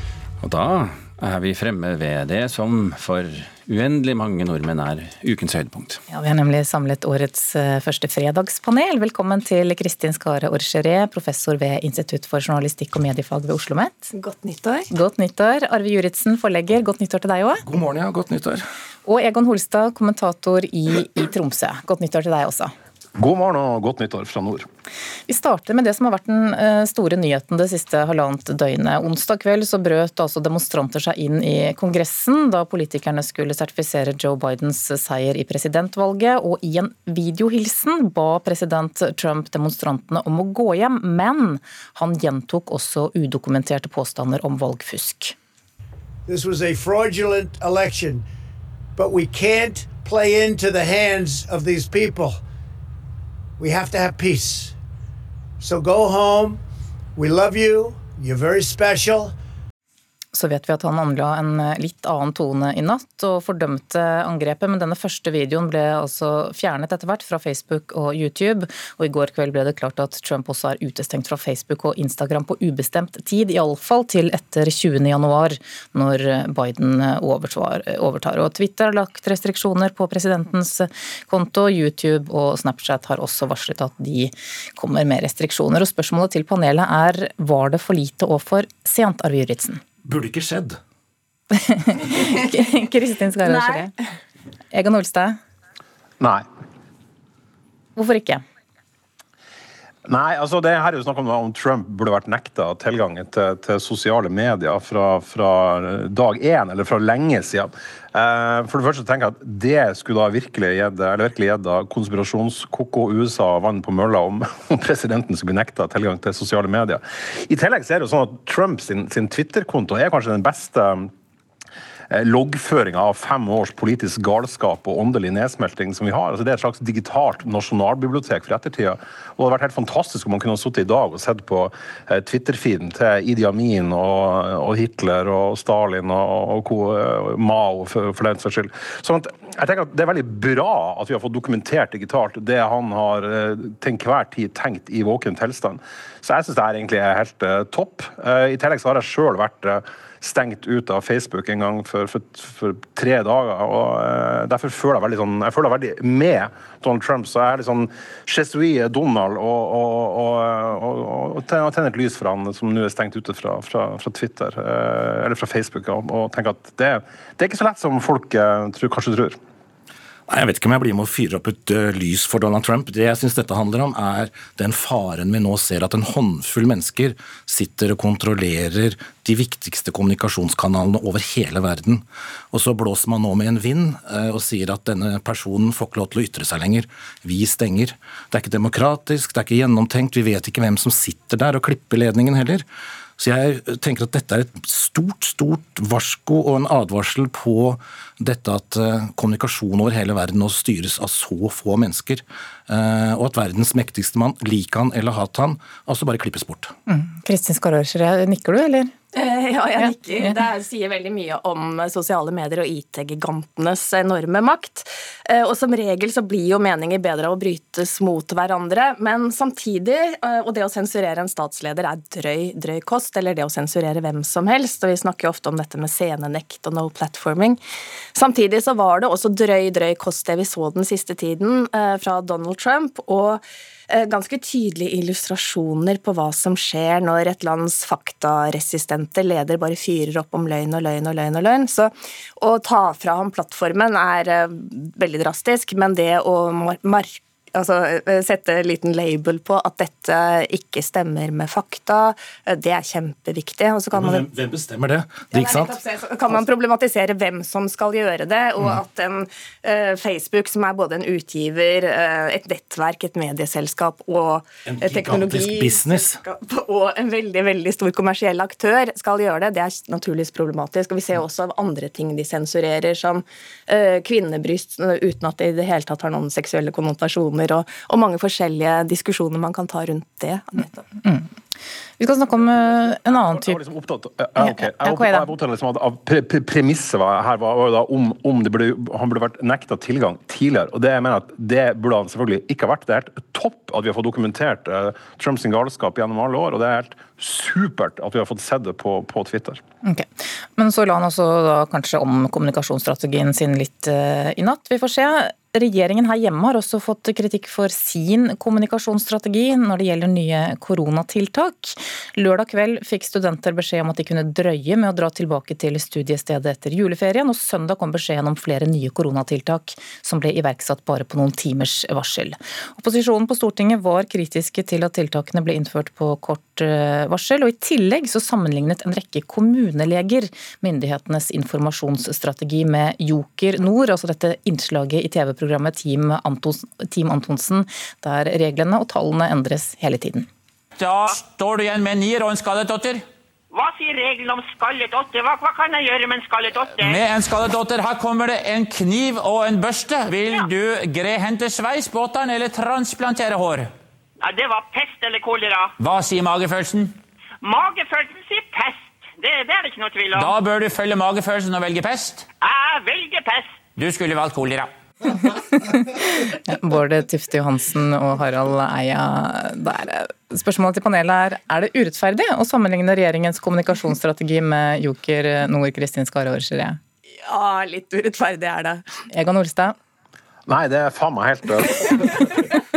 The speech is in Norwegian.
Og da er vi fremme ved det som for uendelig mange nordmenn er ukens høydepunkt. Ja, Vi har nemlig samlet årets eh, første fredagspanel. Velkommen til Kristin Skare Orcheré, professor ved Institutt for journalistikk og mediefag ved Oslo OsloMet. Godt nyttår. Godt nyttår. Arve Juritzen, forlegger. Godt nyttår til deg òg. God morgen, ja. Godt nyttår. Og Egon Holstad, kommentator i, i Tromsø. Godt nyttår til deg også. God morgen og godt nyttår fra nord. Vi starter med det som har vært den eh, store nyheten det siste halvannet døgnet. Onsdag kveld så brøt altså demonstranter seg inn i Kongressen da politikerne skulle sertifisere Joe Bidens seier i presidentvalget, og i en videohilsen ba president Trump demonstrantene om å gå hjem, men han gjentok også udokumenterte påstander om valgfusk. This was a fraudulent election, but we can't play into the hands of these people. We have to have peace. So go home. We love you. You're very special. Så vet vi at han anla en eh, litt annen tone i natt og fordømte angrepet. Men denne første videoen ble altså fjernet etter hvert fra Facebook og YouTube. Og i går kveld ble det klart at Trump også er utestengt fra Facebook og Instagram på ubestemt tid. Iallfall til etter 20. januar, når Biden overtar. Og Twitter har lagt restriksjoner på presidentens konto. YouTube og Snapchat har også varslet at de kommer med restriksjoner. Og spørsmålet til panelet er var det for lite og for sent, Arve Juritzen? Burde ikke skjedd. Kristin Skarre Egon Olstad? Nei. Hvorfor ikke? Nei, altså det her er jo snakk om om Trump burde vært nekta tilgang til, til, sosiale medier fra, fra dag én, eller fra lenge siden. Eh, for det første tenker jeg at det skulle da virkelig gitt konspirasjonskoko USA vann på mølla om, om, presidenten skulle bli nekta tilgang til sosiale medier. I tillegg så er det jo sånn at Trumps Twitter-konto er kanskje den beste loggføringa av fem års politisk galskap og åndelig nedsmelting som vi har. Altså, det er et slags digitalt nasjonalbibliotek for ettertida. Og det hadde vært helt fantastisk om man kunne ha sittet i dag og sett på eh, Twitter-feeden til Idi Amin og, og, Hitler og Stalin og, og eh, Mao, for, for den saks skyld. Sånn at jeg tenker at Det er veldig bra at vi har fått dokumentert digitalt det han har til enhver tid tenkt i våken tilstand. Så jeg syns det her egentlig er helt uh, topp. Uh, I tillegg så har jeg sjøl vært uh, stengt ut av Facebook en gang for, for, for tre dager. og uh, Derfor føler jeg veldig sånn, jeg føler veldig med Donald Trump. Så jeg er litt sånn Chesuie Donald og, og, og, og, tenner et lys for han som nå er stengt ute fra, fra, fra Twitter, uh, eller fra Facebook, og, tenker at det, det, er ikke så lett som folk uh, tror, kanskje tror. Nei, Jeg vet ikke om jeg blir med å fyre opp et uh, lys for Donald Trump. Det jeg syns dette handler om, er den faren vi nå ser at en håndfull mennesker sitter og kontrollerer de viktigste kommunikasjonskanalene over hele verden. Og så blåser man nå med en vind uh, og sier at denne personen får ikke lov til å ytre seg lenger. Vi stenger. Det er ikke demokratisk, det er ikke gjennomtenkt, vi vet ikke hvem som sitter der og klipper ledningen heller. Så jeg tenker at dette er et stort, stort varsko og en advarsel på dette at eh, kommunikasjon over hele verden nå styres av så få mennesker. Eh, og at verdens mektigste mann, lik han eller hat han, altså bare klippes bort. Mm. Kristin Skarrørsrud, nikker du, eller? Eh, ja, jeg nikker. Det sier veldig mye om sosiale medier og IT-gigantenes enorme makt. Eh, og som regel så blir jo meninger bedre av å brytes mot hverandre, men samtidig, eh, og det å sensurere en statsleder er drøy, drøy kost, eller det å sensurere hvem som helst, og vi snakker jo ofte om dette med scenenekt og no platforming. Samtidig så var det også drøy, drøy kost det vi så den siste tiden fra Donald Trump. og Eh, ganske tydelige illustrasjoner på hva som skjer når et lands faktaresistente leder bare fyrer opp om løgn og løgn og løgn. og løgn. Så å ta fra ham plattformen er eh, veldig drastisk, men det å mark altså, eh, sette en liten label på at dette ikke stemmer med fakta. Eh, det er kjempeviktig. Man, hvem, hvem, bestemmer det? det ja, så kan man problematisere hvem som skal gjøre det, og mm. at en uh, Facebook, som er både en utgiver, uh, et nettverk, et medieselskap og en teknologi business. og en veldig veldig stor kommersiell aktør, skal gjøre det, det er naturligvis problematisk. og Vi ser også av andre ting de sensurerer, som uh, kvinnebryst uten at det i det hele tatt har noen seksuelle konnotasjoner restriksjoner og, og, mange forskjellige diskusjoner man kan ta rundt det. Mm. Vi skal snakke om eh, en annen type Jeg var liksom opptatt, av pre pre Premisset her var, var da om, om ble, han burde vært nekta tilgang tidligere. og Det jeg mener at det burde han selvfølgelig ikke ha vært. Det er helt topp at vi har fått dokumentert uh, Trumps galskap gjennom alle år. og det er helt supert at vi har fått sett det på, på Twitter. Okay. Men så la han også da kanskje om kommunikasjonsstrategien sin litt uh, i natt. Vi får se. Regjeringen her hjemme har også fått kritikk for sin kommunikasjonsstrategi når det gjelder nye koronatiltak. Lørdag kveld fikk studenter beskjed om at de kunne drøye med å dra tilbake til studiestedet etter juleferien, og søndag kom beskjeden om flere nye koronatiltak som ble iverksatt bare på noen timers varsel. Opposisjonen på Stortinget var kritiske til at tiltakene ble innført på kort varsel, og i tillegg så sammenlignet en rekke kommuneleger myndighetenes informasjonsstrategi med Joker Nord, altså dette innslaget i TV-programmet Team, Team Antonsen, der reglene og tallene endres hele tiden. Da står du igjen med en nier og en skallet åtter. Hva sier reglene om skalledotter? Hva, hva, kan jeg gjøre med en skalledotter? Med en skalledotter, her kommer det en kniv og en børste. Vil ja. du grehente sveis på åtteren eller transplantere hår? Ja, det var pest eller kolera. Hva sier magefølelsen? Magefølelsen sier pest. Det, det er det ikke noe tvil om. Da bør du følge magefølelsen og velge pest. Jeg velger pest. Du skulle valgt kolera. Bård Tufte Johansen og Harald Eia, der. spørsmålet til panelet er er det urettferdig å sammenligne regjeringens kommunikasjonsstrategi med Joker Nord Kristin Skare Aarskjere? Ja, litt urettferdig er det. Egon Olstad? Nei, det er faen meg helt dødt.